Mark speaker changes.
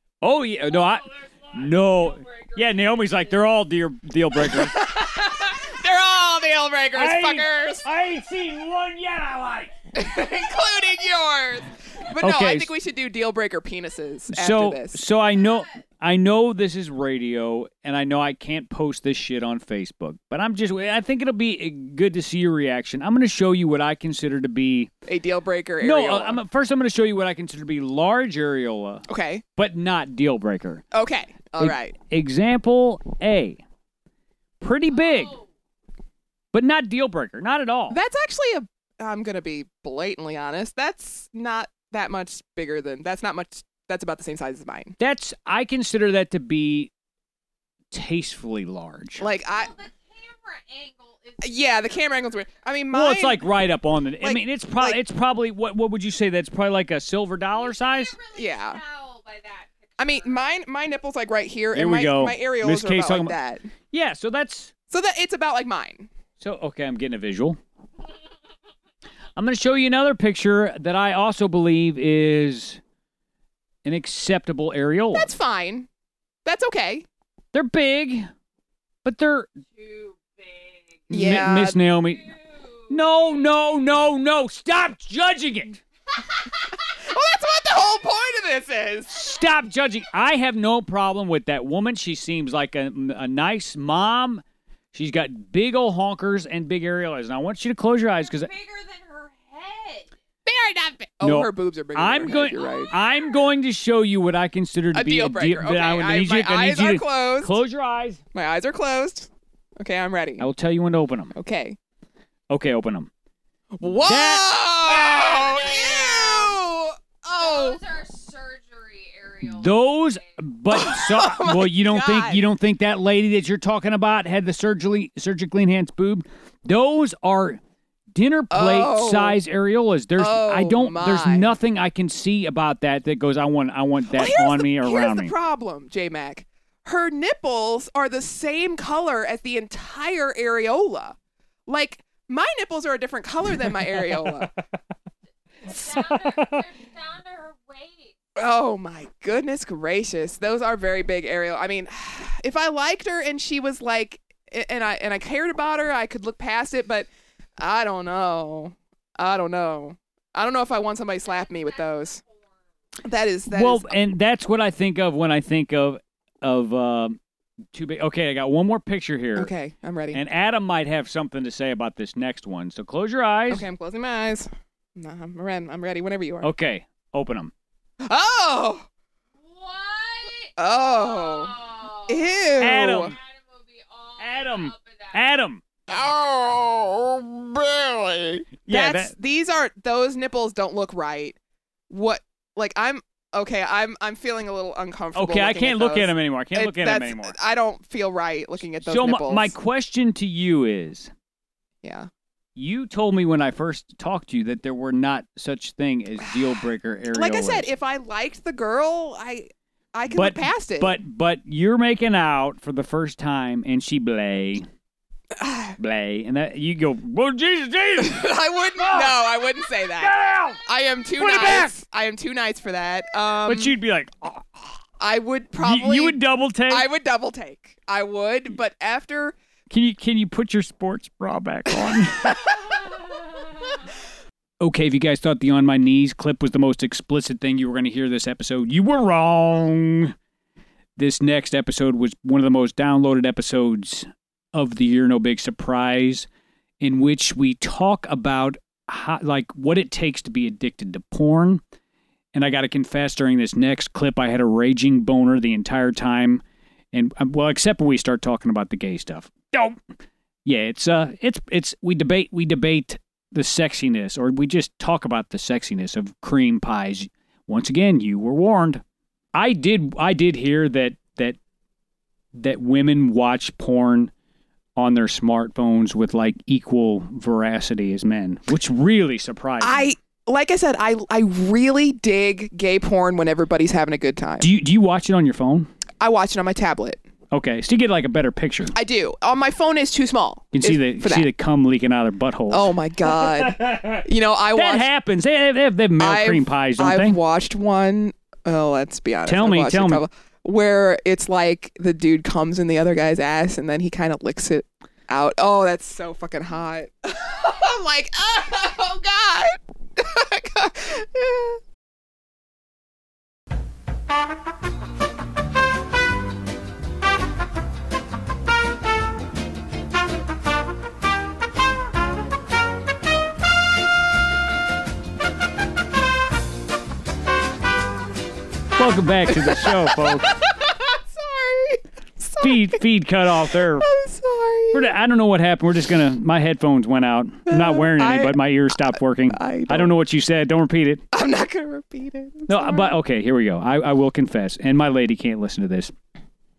Speaker 1: Oh yeah, no, I, no. Yeah, Naomi's like they're all deal deal breakers.
Speaker 2: They're all deal breakers, fuckers,
Speaker 1: I ain't seen one yet. I like.
Speaker 2: including yours. But no, I
Speaker 1: Okay,
Speaker 2: think we should do deal breaker penises after
Speaker 1: So
Speaker 2: this.
Speaker 1: so I know I know this is radio, and I know I can't post this shit on Facebook, but I'm just I think it'll be eh, good to see your reaction. I'm gonna show you what I consider to be
Speaker 2: A deal breaker
Speaker 1: no.
Speaker 2: areola.
Speaker 1: uh, I'm, first, I'm gonna show you what I consider to be large areola,
Speaker 2: okay.
Speaker 1: but not deal breaker.
Speaker 2: Okay. All
Speaker 1: Ex-
Speaker 2: right.
Speaker 1: Example A. Pretty big, but not deal breaker. Not at all.
Speaker 2: That's actually a. I'm gonna be blatantly honest. That's not that much bigger than. That's not much. That's about the same size as mine.
Speaker 1: That's I consider that to be tastefully large.
Speaker 2: Like I. Uh, Yeah, the camera angle's weird. I mean, mine.
Speaker 1: well, it's like right up on the. I
Speaker 2: like-
Speaker 1: mean, it's probably
Speaker 2: like-
Speaker 1: it's probably what what would you say? That's probably like a silver dollar size.
Speaker 2: Yeah. I mean, mine. My nipples like right here,
Speaker 1: Here
Speaker 2: and
Speaker 1: we
Speaker 2: my
Speaker 1: go.
Speaker 2: my areolas
Speaker 1: Miss
Speaker 2: are
Speaker 1: Kay's
Speaker 2: about
Speaker 1: talking
Speaker 2: like that.
Speaker 1: Yeah, so that's
Speaker 2: So that it's about like mine.
Speaker 1: so okay. I'm getting a visual. I'm going to show you another picture that I also believe is an acceptable areola.
Speaker 2: That's fine. That's okay.
Speaker 1: They're big, but they're too big.
Speaker 2: Yeah.
Speaker 1: Miss Naomi. No, no, no, no! Stop judging it.
Speaker 2: Well, Oh, that's what the whole point of this is.
Speaker 1: Stop judging. I have no problem with that woman. She seems like a, a nice mom. She's got big old honkers and big areolas. And I want you to close your eyes because
Speaker 2: They're not. Big. Oh,
Speaker 1: No,
Speaker 2: her boobs are bigger.
Speaker 1: I'm
Speaker 2: than her head,
Speaker 1: going.
Speaker 2: You're right.
Speaker 1: I'm going to show you what I consider to
Speaker 2: A
Speaker 1: be
Speaker 2: deal
Speaker 1: a deal.
Speaker 2: breaker.
Speaker 1: but
Speaker 2: Okay,
Speaker 1: I would
Speaker 2: I-
Speaker 1: need you,
Speaker 2: my
Speaker 1: I need
Speaker 2: eyes
Speaker 1: you
Speaker 2: are
Speaker 1: to
Speaker 2: closed.
Speaker 1: Close your eyes.
Speaker 2: My eyes are closed. Okay, I'm ready.
Speaker 1: I will tell you when to open them.
Speaker 2: Okay.
Speaker 1: Okay, open them.
Speaker 2: Whoa! Ew! Oh,
Speaker 3: Those are surgery aerial.
Speaker 1: Those, but so
Speaker 2: Oh my
Speaker 1: well, you don't think
Speaker 2: God.
Speaker 1: you don't think that lady that you're talking about had the surgically surgically enhanced boob. Those are dinner plate
Speaker 2: Oh.
Speaker 1: size areolas. There's I
Speaker 2: Oh,
Speaker 1: don't there's
Speaker 2: my.
Speaker 1: nothing I can see about that that goes I want I want
Speaker 2: Well,
Speaker 1: that
Speaker 2: here's
Speaker 1: on
Speaker 2: the-
Speaker 1: me or
Speaker 2: Here's
Speaker 1: around
Speaker 2: the
Speaker 1: me.
Speaker 2: problem, J Mac. Her nipples are the same color as the entire areola. Like my nipples are a different color than my areola.
Speaker 3: They're down to her weight.
Speaker 2: Oh my goodness gracious. Those are very big Ariel. I mean, if I liked her and she was like and I and I cared about her, I could look past it, but I don't know. I don't know. I don't know if I want somebody to slap me with those. That is that is
Speaker 1: well, and that's what I think of when I think of of um too big. Okay, I got one more picture here.
Speaker 2: Okay, I'm ready.
Speaker 1: And Adam might have something to say about this next one. So close your eyes.
Speaker 2: okay, I'm closing my eyes. No, I'm ready. I'm ready whenever you are.
Speaker 1: Okay, open them.
Speaker 2: Oh!
Speaker 3: What?
Speaker 2: Oh. Ew.
Speaker 1: Adam.
Speaker 3: Adam will be all
Speaker 1: Adam.
Speaker 3: up in that.
Speaker 1: Adam.
Speaker 2: Oh, Billy.
Speaker 1: Yeah,
Speaker 2: That's
Speaker 1: that-
Speaker 2: these are those nipples don't look right. What like I'm okay, I'm I'm feeling a little uncomfortable.
Speaker 1: Okay, I
Speaker 2: looking
Speaker 1: can't
Speaker 2: at
Speaker 1: look at
Speaker 2: those.
Speaker 1: him anymore. I can't
Speaker 2: It-
Speaker 1: look at him
Speaker 2: that's-
Speaker 1: anymore.
Speaker 2: I don't feel right looking at those
Speaker 1: so my,
Speaker 2: nipples.
Speaker 1: my question to you is:
Speaker 2: yeah.
Speaker 1: You told me when I first talked to you that there were not such thing as deal breaker areolas.
Speaker 2: Like I said, if I liked the girl, I I could
Speaker 1: but
Speaker 2: look past it.
Speaker 1: but but you're making out for the first time, and she blay, blay, and that you go, well, Jesus, Jesus, get
Speaker 2: I wouldn't. No, I wouldn't say that.
Speaker 1: out!
Speaker 2: I am too
Speaker 1: Put it
Speaker 2: nice. I am too nice for that. Um,
Speaker 1: but you'd be like, oh, you-
Speaker 2: I would
Speaker 1: you,
Speaker 2: probably.
Speaker 1: would double take.
Speaker 2: I would double take. I would, but after
Speaker 1: Can you can you put your sports bra back on? okay, if you guys thought the on my knees clip was the most explicit thing you were going to hear this episode, you were wrong. This next episode was one of the most downloaded episodes of the year. No big surprise, in which we talk about how, like what it takes to be addicted to porn. And I got to confess, during this next clip, I had a raging boner the entire time and um, well, except when we start talking about the gay stuff. Don't. Yeah, it's uh, it's it's we debate we debate the sexiness, or we just talk about the sexiness of cream pies. Once again, you were warned. I did I did hear that that that women watch porn on their smartphones with like equal veracity as men, which really surprised me.
Speaker 2: I, like I said, I I really dig gay porn when everybody's having a good time.
Speaker 1: Do you do you watch it on your phone?
Speaker 2: I watch it on my tablet.
Speaker 1: Okay, so you get like a better picture.
Speaker 2: I do. On my phone is too small.
Speaker 1: You can see the
Speaker 2: It's- for
Speaker 1: see the
Speaker 2: that.
Speaker 1: cum leaking out of their buttholes.
Speaker 2: Oh my god. you know I
Speaker 1: That
Speaker 2: watched.
Speaker 1: happens. They have, they have, they have milk cream pies, don't
Speaker 2: I've
Speaker 1: they?
Speaker 2: watched one. Oh, let's be honest.
Speaker 1: Tell
Speaker 2: I've
Speaker 1: me,
Speaker 2: watched a
Speaker 1: tell me.
Speaker 2: couple- Where it's like the dude comes in the other guy's ass and then he kind of licks it out. Oh, that's so fucking hot. I'm like, oh god.
Speaker 1: Welcome back to the show, folks.
Speaker 2: sorry. Sorry.
Speaker 1: feed feed cut off there.
Speaker 2: I'm sorry.
Speaker 1: We're- I don't know what happened. We're just gonna. My headphones went out. I'm not wearing any,
Speaker 2: I-
Speaker 1: but my ears stopped working.
Speaker 2: I don't-
Speaker 1: know what you said. Don't repeat it.
Speaker 2: I'm not gonna repeat it. I'm
Speaker 1: No,
Speaker 2: sorry.
Speaker 1: but okay. Here we go. I, I will confess, and my lady can't listen to this.